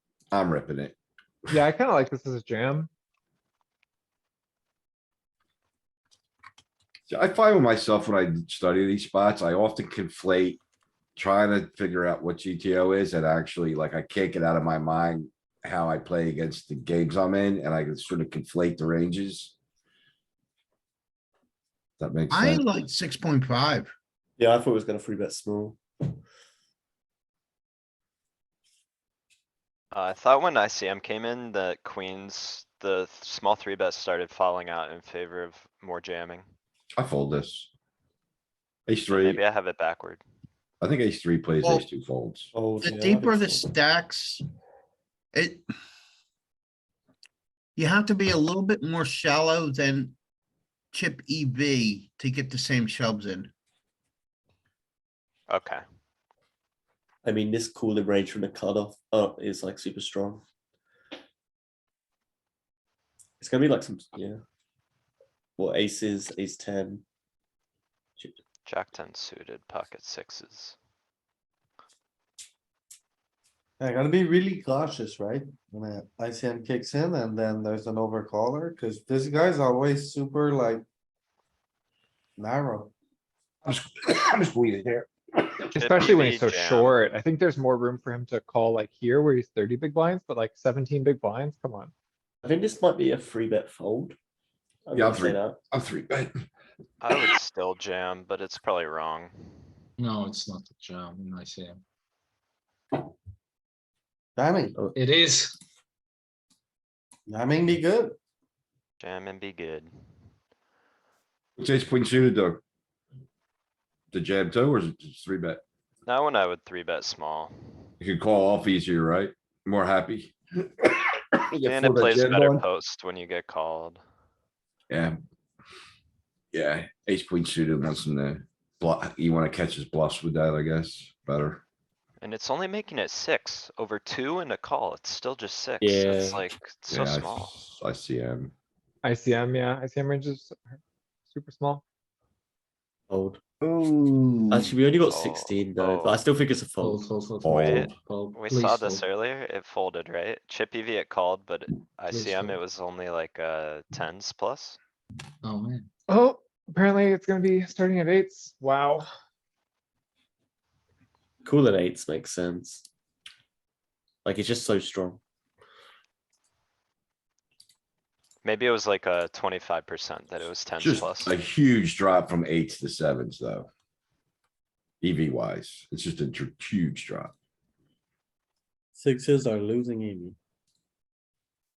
I'm ripping it. Yeah, I kinda like this as a jam. So I find with myself when I study these spots, I often conflate trying to figure out what GTO is and actually like I can't get out of my mind how I play against the games I'm in and I can sort of conflate the ranges. That makes I sense. like six point five. Yeah, I thought it was going to three bet small. Uh, I thought when ICM came in that queens, the th- small three bets started falling out in favor of more jamming. I fold this. Ace So three, Maybe I have it backward. I think ace three plays Well, ace two folds. Fold, The yeah, I deeper think the so. stacks, it. You have to be a little bit more shallow than chip EV to get the same shoves in. Okay, I mean, this cooling range from the cutoff up is like super strong. It's going to be like some, yeah. Well, aces, ace 10. jack ten suited, pocket sixes. I gotta be really cautious, right? When a ICM kicks in and then there's an overcaller, cause this guy's always super like. Narrow. I'm s- I'm squeezing here. Especially when he's so EV jam. short. I think there's more room for him to call like here where he's thirty big blinds, but like seventeen big blinds, come on. I think this might be a three bet fold. I'm Yeah, gonna three. say that. I'm three bet. I would still jam, but it's probably wrong. No, it's not a jam in ICM. Jamming, Oh, It is. jamming be good. Jam and be good. It's ace queen suited though. The jam two or is it just three bet? That one I would three bet small. You can call off easier, right? More happy. You get And it four bet plays jam better going. post when you get called. Yeah. Yeah, ace queen suited wants him to block, you wanna catch his bluffs with that, I guess, better. And it's only making it six over two and a call. It's still just six. It's Yeah. like it's so Yeah, I small. s- I see him. ICM, yeah, ICM ranges are super small. Fold. Oh. Actually, we only got Oh, 16 though, but I fold. still think it's a Fold, fold. fold, fold, Fold. fold, fold. We Please saw this fold. earlier. It folded, right? Chip EV it called, but ICM it fold. was only like uh tens plus. Oh, man. Oh, apparently it's gonna be starting at eights. Wow. Cooling eights makes sense. Like it's just so strong. Maybe it was like a twenty-five percent that it was tens plus. Just a huge drop from eights to sevens, though. EV wise, it's just a dr- huge drop. Sixes are losing EV.